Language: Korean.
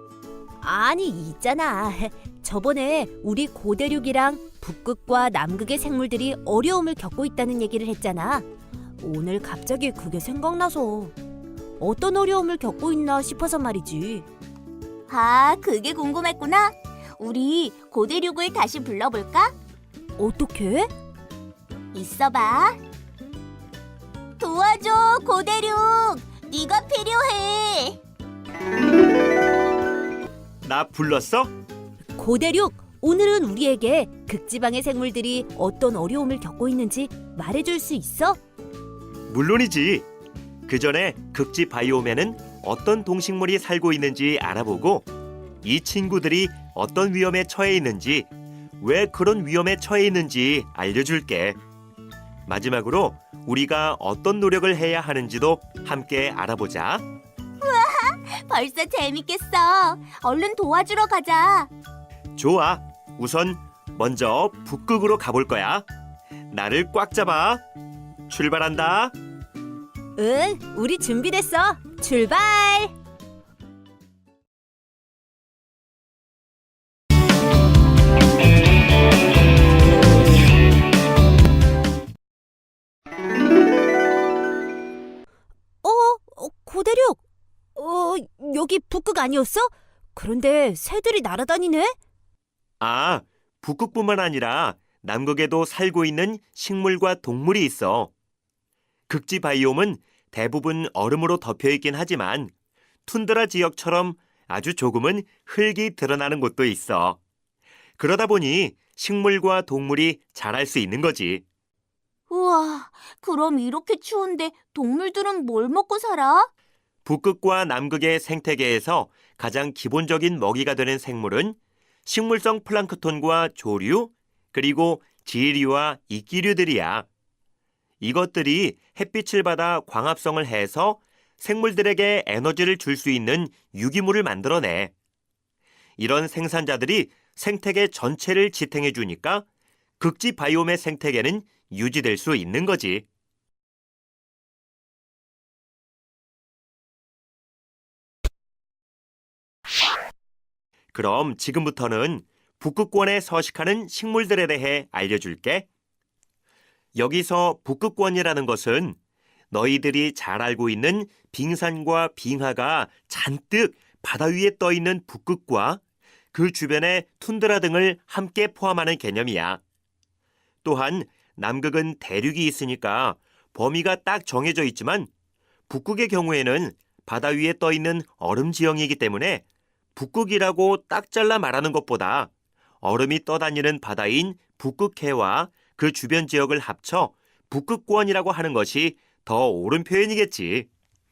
아니 있잖아. 저번에 우리 고대륙이랑 북극과 남극의 생물들이 어려움을 겪고 있다는 얘기를 했잖아. 오늘 갑자기 그게 생각나서 어떤 어려움을 겪고 있나 싶어서 말이지. 아, 그게 궁금했구나. 우리 고대륙을 다시 불러볼까? 어떻게? 있어봐. 도와줘, 고대륙. 네가 필요해. 나 불렀어? 고대륙 오늘은 우리에게 극지방의 생물들이 어떤 어려움을 겪고 있는지 말해줄 수 있어? 물론이지. 그 전에 극지 바이옴에는 어떤 동식물이 살고 있는지 알아보고 이 친구들이 어떤 위험에 처해 있는지 왜 그런 위험에 처해 있는지 알려줄게. 마지막으로 우리가 어떤 노력을 해야 하는지도 함께 알아보자. 벌써 재밌겠어. 얼른 도와주러 가자. 좋아. 우선 먼저 북극으로 가볼 거야. 나를 꽉 잡아. 출발한다. 응, 우리 준비됐어. 출발! 어, 어, 고대륙. 어, 여기 북극 아니었어? 그런데 새들이 날아다니네? 아, 북극뿐만 아니라 남극에도 살고 있는 식물과 동물이 있어. 극지 바이옴은 대부분 얼음으로 덮여 있긴 하지만 툰드라 지역처럼 아주 조금은 흙이 드러나는 곳도 있어. 그러다 보니 식물과 동물이 자랄 수 있는 거지. 우와, 그럼 이렇게 추운데 동물들은 뭘 먹고 살아? 북극과 남극의 생태계에서 가장 기본적인 먹이가 되는 생물은 식물성 플랑크톤과 조류, 그리고 지류와 이끼류들이야. 이것들이 햇빛을 받아 광합성을 해서 생물들에게 에너지를 줄 수 있는 유기물을 만들어내. 이런 생산자들이 생태계 전체를 지탱해 주니까 극지 바이옴의 생태계는 유지될 수 있는 거지. 그럼 지금부터는 북극권에 서식하는 식물들에 대해 알려줄게. 여기서 북극권이라는 것은 너희들이 잘 알고 있는 빙산과 빙하가 잔뜩 바다 위에 떠 있는 북극과 그 주변의 툰드라 등을 함께 포함하는 개념이야. 또한 남극은 대륙이 있으니까 범위가 딱 정해져 있지만 북극의 경우에는 바다 위에 떠 있는 얼음 지형이기 때문에 북극이라고 딱 잘라 말하는 것보다 얼음이 떠다니는 바다인 북극해와 그 주변 지역을 합쳐 북극권이라고 하는 것이 더 옳은 표현이겠지.